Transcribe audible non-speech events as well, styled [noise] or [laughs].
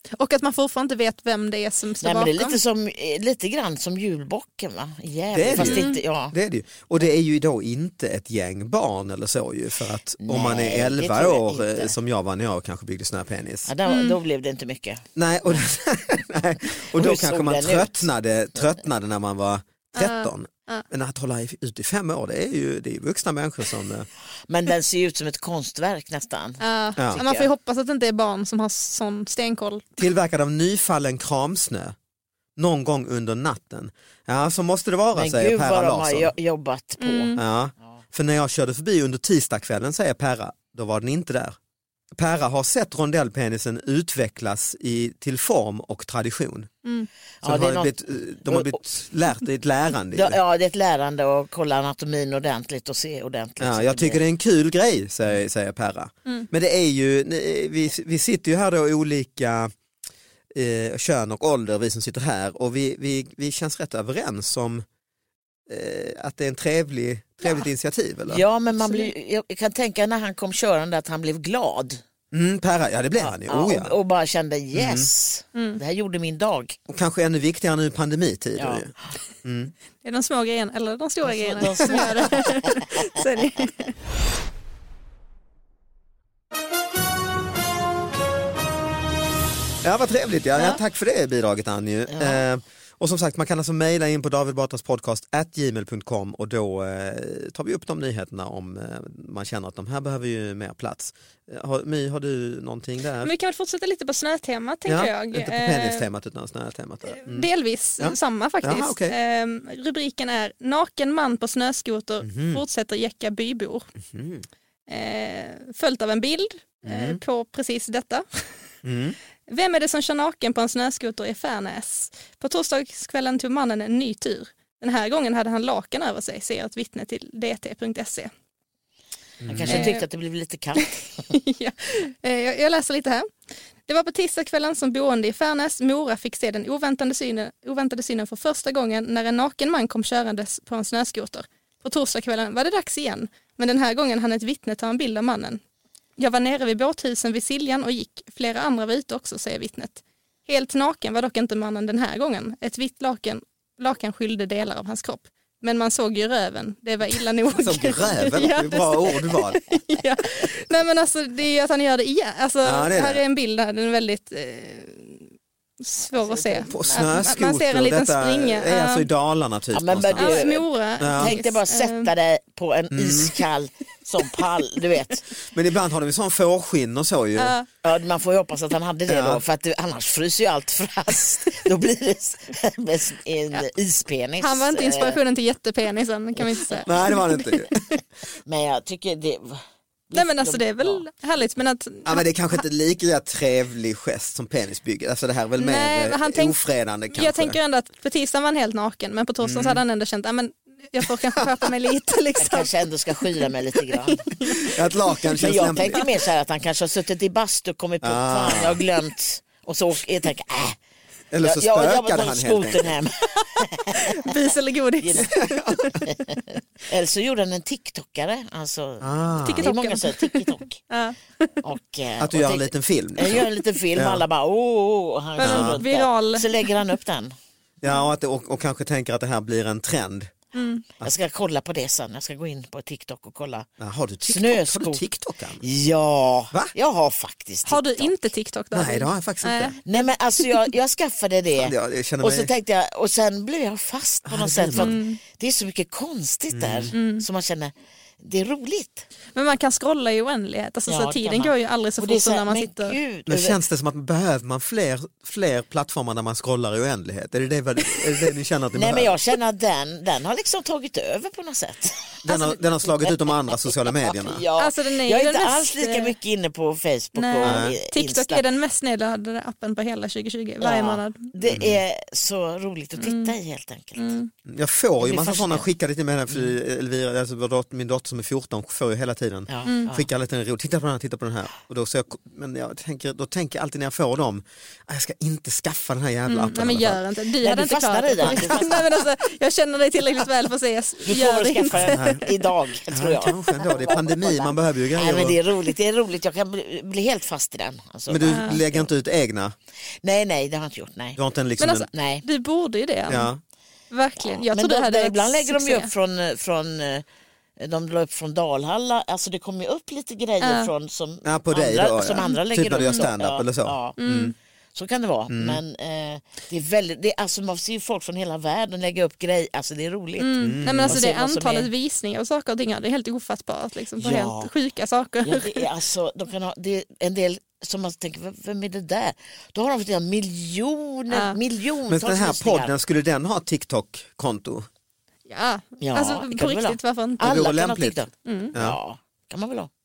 Och att man fortfarande inte vet vem det är som står Nej, men det bakom. är lite, som, eh, lite grann som julbocken va? Det är Jävligt, det fast ju. inte, ja. det är det ju. Och det är ju då inte ett gäng barn eller så ju för att om man Nej, är det 11 tror jag år eh, inte. som jag var när jag kanske byggde snöpenis. Ja, då, Mm. då blev det inte mycket. Nej, och, [laughs] nej, och då Hur kanske såg man den ut? tröttnade, tröttnade när man var 13. Men att hålla i- ut i fem år, det är ju det är ju vuxna människor som... eh, Men den ser ju ut som ett konstverk nästan. Ja, Ja. men Man får ju hoppas att det inte är barn som har sån stenkoll. Tillverkad av nyfallen kramsnö någon gång under natten. Ja, så måste det vara, Men säger gud Perra vad de har Mm. Larsson. jo- jobbat på. Mm. Ja. För när jag körde förbi under tisdagskvällen, säger Perra, då var den inte där. Perra har sett rondellpenisen utvecklas i, till form och tradition. Mm. Så Ja, de, det har är något- blivit, eh, de har blivit lärt, det är ett lärande. i Ja, det. ja, det är ett lärande att kolla anatomin ordentligt och se ordentligt. Ja, jag tycker det Mm. är en kul grej, säger, säger Perra. Men det är ju, nej, vi, vi sitter ju här då i olika eh, kön och ålder, vi som sitter här, och vi, vi, vi känns rätt överens om eh, att det är en trevlig, trevligt initiativ. Eller? Ja, men man blir, jag kan tänka när han kom körande att han blev glad. Mm, Perra, ja det blev han ju. Oh, ja. och, och bara kände yes, Mm. det här gjorde min dag. Och kanske ännu viktigare nu i pandemitider. Ja. Ju. Det är de små grejerna, eller de stora grejerna. Alltså, de som gör det. [laughs] Så är det. Ja, vad trevligt. Ja. Ja. tack för det bidraget Annie. Eh, och som sagt, man kan alltså mejla in på David Batras podcast at gmail.com och då eh, tar vi upp de nyheterna om eh, man känner att de här behöver ju mer plats. Eh, Har, My, har du någonting där? Men vi kan väl fortsätta lite på snötemat tänker ja, jag. Inte på Eh, pennistemat utan snötemat. där. [laughs] Mm. Delvis Ja. samma faktiskt. Jaha, okej. Ehm, rubriken är Naken man på snöskoter fortsätter jäcka bybor. Mhm. Ehm, följt av en bild eh, på precis detta. Mm. [laughs] Vem är det som kör naken på en snöskoter i Färnäs? På torsdagskvällen tog mannen en ny tur. Den här gången hade han lakan över sig, säger ett vittne till dt.se. Han kanske Mm. tyckte att det blev lite kallt. [laughs] ja. Eh, jag, jag läser lite här. Det var på tisdagskvällen som boende i Färnäs, Mora, fick se den oväntade synen, oväntade synen för första gången när en naken man kom körandes på en snöskoter. På torsdagskvällen var det dags igen, men den här gången hann ett vittne ta en bild av mannen. Jag var nere vid båthusen vid Siljan och gick. Flera andra var ute också, säger vittnet. Helt naken var dock inte mannen den här gången. Ett vitt lakan, lakan skylde delar av hans kropp. Men man såg ju röven. Det var illa nog. Som Alltså, [laughs] gräven, det är bra ordval. ja. Nej men alltså det är ju att han gör det igen. Alltså, Ja, det är här det. är en bild här, den är väldigt eh, svår att se. Alltså, På man- man ser snöskoter, en liten detta springa. är alltså i Ja. Dalarna typ. Ja, men någonstans. det- Ja, Mora. Eh, Ja. Mm. Tänk dig bara sätta dig på en iskall som pall, du vet. Men ibland har de ju sån fårskinn och så ju. Ja. Ja, man får ju hoppas att han hade det Ja. då, för att du, annars fryser ju allt fast. Då blir det s- med s- [laughs] en ispenis. Han var inte Eh, inspirationen till jättepenisen kan vi inte säga. Nej det var det inte. ju. Men jag tycker det... Nej men alltså det är Ja. väl härligt men att Ja, men det är kanske inte lika trevlig gest som penisbygget, alltså det här är väl Nej, mer men han han tänk- ofredande kanske. jag tänker ändå att på tisdagen var han helt naken men på torsdagen Mm. så hade han ändå känt att men jag får kanske skärpa [laughs] mig lite Jag liksom. kanske ändå ska skyla mig lite [laughs] grann. Att lakan Men känns jag lämpligt. tänkte mer så här att han kanske har suttit i bastu och kommit på Ah. fan jag har glömt. Och så åker- jag tänker äh, Eller så jag, jag, jag spökade var han på helt skotern enkelt. hem. [laughs] Bis eller godis. Eller så gjorde han en TikTokare. Alltså, Ah, det är många som säger TikTok. [laughs] Ja. Och, eh, att du och gör en tänk- liten film. Jag Liksom. gör en liten film och alla bara åh, åh, åh. Han Ja. kör runt där. Viral. Så lägger han upp den. Ja, och, att, det- och, och kanske tänker att det här blir en trend. Jag ska kolla på det sen. Jag ska gå in på TikTok och kolla. Ja, har du TikTok? Snöskot. Har du TikTok Ann? Ja, Va? jag har faktiskt Har du TikTok. inte TikTok då? Nej det har jag faktiskt inte. Nej. Nej men alltså jag, jag skaffade det. Jag, jag känner Och så mig... tänkte jag, och sen blev jag fast på Ah, något det Mm. blir sätt för Mm. att det är så mycket konstigt där som man känner, det är roligt. Men man kan scrolla i oändlighet, alltså, Ja, så det tiden kan man. går ju aldrig så och det är fort så som här, när man men sitter Gud, Men över- känns det som att behöver man fler, fler plattformar där man scrollar i oändlighet? Är det det, vad- är det, det ni känner att ni Nej men behöver? jag känner att den, den har liksom tagit över på något sätt. Den, har, den har slagit ut de andra sociala medierna. alltså, [laughs] Ja, Alltså, den är ju jag är den inte mest, alls lika eh, mycket inne på Facebook och Nej. i- Eh, TikTok Insta. är den mest nedladdade appen på hela 2020 Ja, varje månad. Mm. Mm. Det är så roligt att titta i helt enkelt. Jag får ju blir massa sådana fascinerad. skickade till mig, här, för Elvira, alltså vår dot- min dotter som är 14 får ju hela tiden. Mm. Ja, Mm. ja. Skickar lite en ro, titta på den här, titta på den här. Och då, så jag, men jag tänker, då tänker jag alltid när jag får dem, "Ah, jag ska inte skaffa den här jävla appen. Mm, Nej men i alla fall." gör inte, du du hade inte fastnar klarat i den. Du fastnar. [laughs] Nej, men alltså, jag känner dig tillräckligt väl för att säga Du får gör det väl inte. skaffa den idag tror Ja, jag. kanske ändå, det är pandemi, man behöver ju Nej, grejer. men det är roligt, det är roligt. Jag kan bli, bli helt fast i den. Alltså, men du lägger inte ut egna? Nej, nej, det har jag inte gjort. Nej. Du har inte en liksom Men alltså, mm. en, nej. du borde ju det. ja. Verkligen. Jag men trodde de, det hade varit ibland lägger de ju succé. upp från, eh, från eh, de la upp från Dalhalla, alltså det kommer ju upp lite grejer Ja. från som, ja, på andra, dig då. Ja. som andra lägger typ när du gör upp. stand-up Ja, eller så. Mm. Ja. Mm. Så kan det vara, men eh, det är väldigt, det är, alltså, man ser ju folk från hela världen lägga upp grejer, alltså det är roligt. Mm. Nej, men alltså, Och det se vad som antalet är- visningar och saker och ting, ja, det är helt ofattbart. Liksom, på Ja. helt sjuka saker. Ja, det är alltså, de kan ha, det är en del som man tänker, "V- vem är det där? Då har de fått göra miljoner, Ja. Men Alltså, miljontals den här visningar. podden, skulle den ha TikTok-konto? Ja. Ja, alltså, det kan på du väl ha. riktigt, varför inte? vore Alla kan ha Mm. lämpligt. TikTok. Ja. Ja, kan man väl ha.